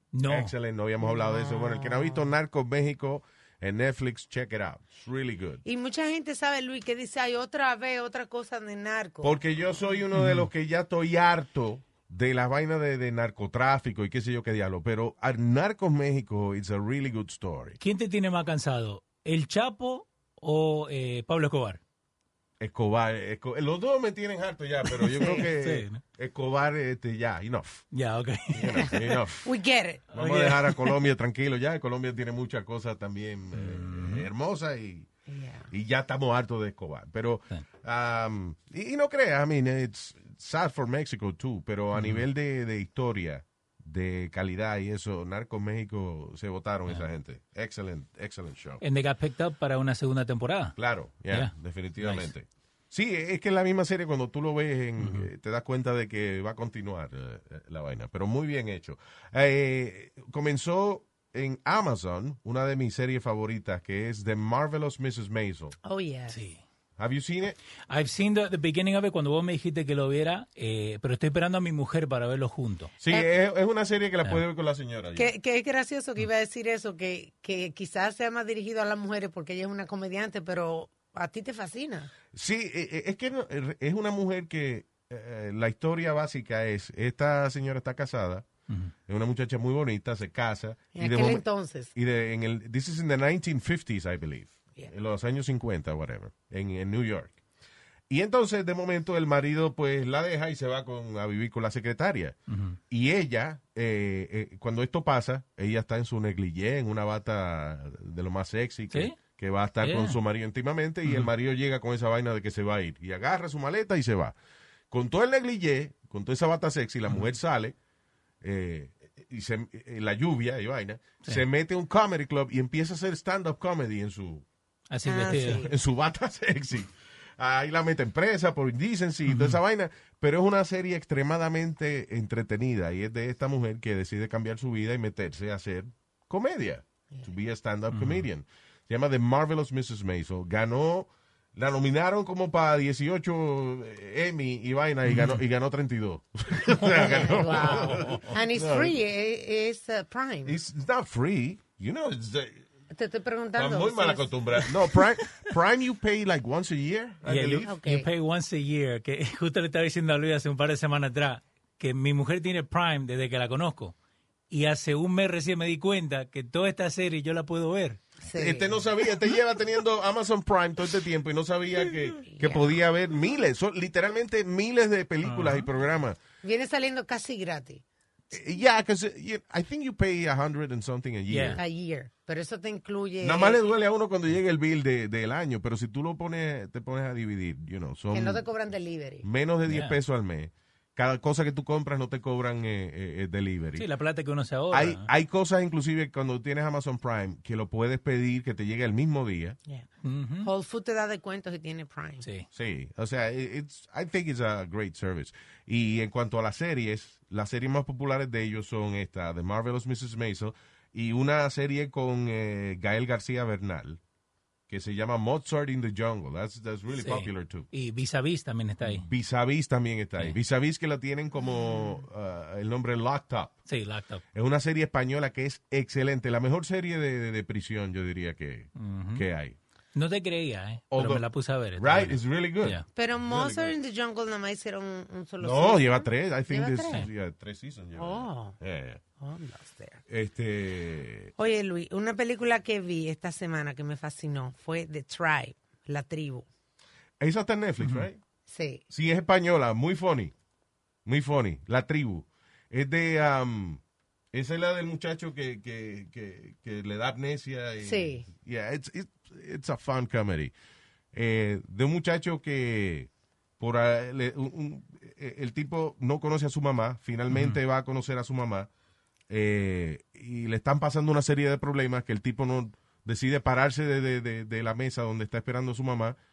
No. excellent. No habíamos hablado de eso. Bueno, el que no ha visto Narcos México en Netflix, check it out. It's really good. Y mucha gente sabe, Luis, que dice, hay otra vez, otra cosa de narco. Porque yo soy uno de los que ya estoy harto de las vainas de, de narcotráfico y qué sé yo qué diablo. Pero a Narcos México, it's a really good story. ¿Quién te tiene más cansado? ¿El Chapo o eh, Pablo Escobar? Escobar, Esco- los dos me tienen harto ya, pero yo creo que Sí, ¿no? Escobar, este, ya, enough. Ya, ok. Enough, enough. We get it. Vamos a dejar a Colombia tranquilo ya. Colombia tiene muchas cosas también eh, hermosas y, Yeah. y ya estamos hartos de Escobar. Pero, Sí. um, y, y no creas, I mean, it's sad for Mexico too, pero a nivel de, de historia, de calidad y eso, Narcos México se votaron esa gente. Excellent, excellent show. En The Got Picked Up para una segunda temporada. Claro, yeah, Yeah. definitivamente. Sí, es que es la misma serie cuando tú lo ves, en- eh, te das cuenta de que va a continuar eh, eh, la vaina, pero muy bien hecho. Eh, comenzó en Amazon, una de mis series favoritas, que es The Marvelous Mrs. Maisel. Oh, yes. Sí. Have you seen it? I've seen the, the beginning of it cuando vos me dijiste que lo viera, eh, pero estoy esperando a mi mujer para verlo juntos. Sí, es, es una serie que la puede ver con la señora. ya. Eh, Que, que es gracioso que iba a decir eso, que, que quizás sea más dirigido a las mujeres porque ella es una comediante, pero a ti te fascina. Sí, eh, eh, es que no- eh, es una mujer que eh, la historia básica es, esta señora está casada, es una muchacha muy bonita, se casa. En y de aquel momen- entonces. Y de, en el, this is in the 1950s, I believe. Yeah. En los años 50, whatever, en, en New York. Y entonces, de momento, el marido pues la deja y se va con, a vivir con la secretaria. Y ella, eh, eh, cuando esto pasa, ella está en su negligé, en una bata de lo más sexy que, ¿Sí? que va a estar Yeah. con su marido íntimamente. Y el marido llega con esa vaina de que se va a ir. Y agarra su maleta y se va. Con todo el negligé, con toda esa bata sexy, la mujer sale eh, y se, eh, la lluvia y vaina, se mete a un comedy club y empieza a hacer stand-up comedy en su, Así Ah, vestido. sí. en su bata sexy. Ahí la mete presa por indecency y toda esa vaina. Pero es una serie extremadamente entretenida y es de esta mujer que decide cambiar su vida y meterse a hacer comedia. To be a stand-up comedian. Se llama The Marvelous Mrs. Maisel. Ganó, la nominaron como para 18 Emmy y vaina y ganó, y ganó 32. O sea, ganó- Wow. And it's No. free, eh, it's uh, prime. It's not free. You know, it's the- Te estoy preguntando. está muy si mal es- acostumbrada. No, Prime, Prime you pay like once a year, I Yeah, believe. you, Ok. you pay once a year. Que justo le estaba diciendo a Luis hace un par de semanas atrás que mi mujer tiene Prime desde que la conozco. Y hace un mes recién me di cuenta que toda esta serie yo la puedo ver. Sí. Este no sabía, este lleva teniendo Amazon Prime todo este tiempo y no sabía que, que podía haber miles, son literalmente miles de películas y programas. Viene saliendo casi gratis Eh, Yeah, because I think you pay a hundred and something a year. a year. Pero eso te incluye. Nada más le duele a uno cuando llega el bill de- del año, pero si tú lo pones, te pones a dividir, you know, son Que no te cobran delivery. menos de 10 Yeah. pesos al mes. Cada cosa que tú compras no te cobran eh, eh, eh, delivery. Sí, la plata que uno se ahorra. hay, hay cosas inclusive cuando tienes Amazon Prime que lo puedes pedir que te llegue el mismo día. Yeah. Ujú. Whole Foods te da descuentos y tiene Prime. Mm-hmm. Sí. Sí, o sea, i- it's, I think it's a great service. Y en cuanto a las series, las series más populares de ellos son esta, The Marvelous Mrs. Maisel, y una serie con eh, Gael García Bernal, que se llama Mozart in the Jungle. That's, that's really Sí. popular too. Y vis a vis también está ahí. Vis a Vis también está ahí. Sí. Mm. Vis a Vis que la tienen como uh, el nombre Locked Up. Sí, laptop. Es una serie española que es excelente, la mejor serie de, de- de prisión, yo diría que, Ujú. que hay. No te creía, ¿eh? Although- pero me la puse a ver. Mm. está Oh, Right, buena. it's really good. Yeah. Pero Monster good. in the Jungle nada más hicieron un, un solo. No, season. lleva tres. I think Lleva this- tres. yeah, tres seasons. lleva. Oh. Yeah, yeah. Oh, I'm lost there. Este. Oye, Luis, una película que vi esta semana que me fascinó fue The Tribe, La Tribu. Esa está en Netflix, right? Sí. Sí, es española. Muy funny. Muy funny. La tribu. Es de. um, esa es la del muchacho que, que, que, que le da amnesia. y- Sí. Yeah, it's, it's, it's a fun comedy. Eh, de un muchacho que. Por, ah, le- un- un- eh, el tipo no conoce a su mamá, finalmente va a conocer a su mamá. eh, y le están pasando una serie de problemas que el tipo no decide pararse de, de- de- de la mesa donde está esperando su mamá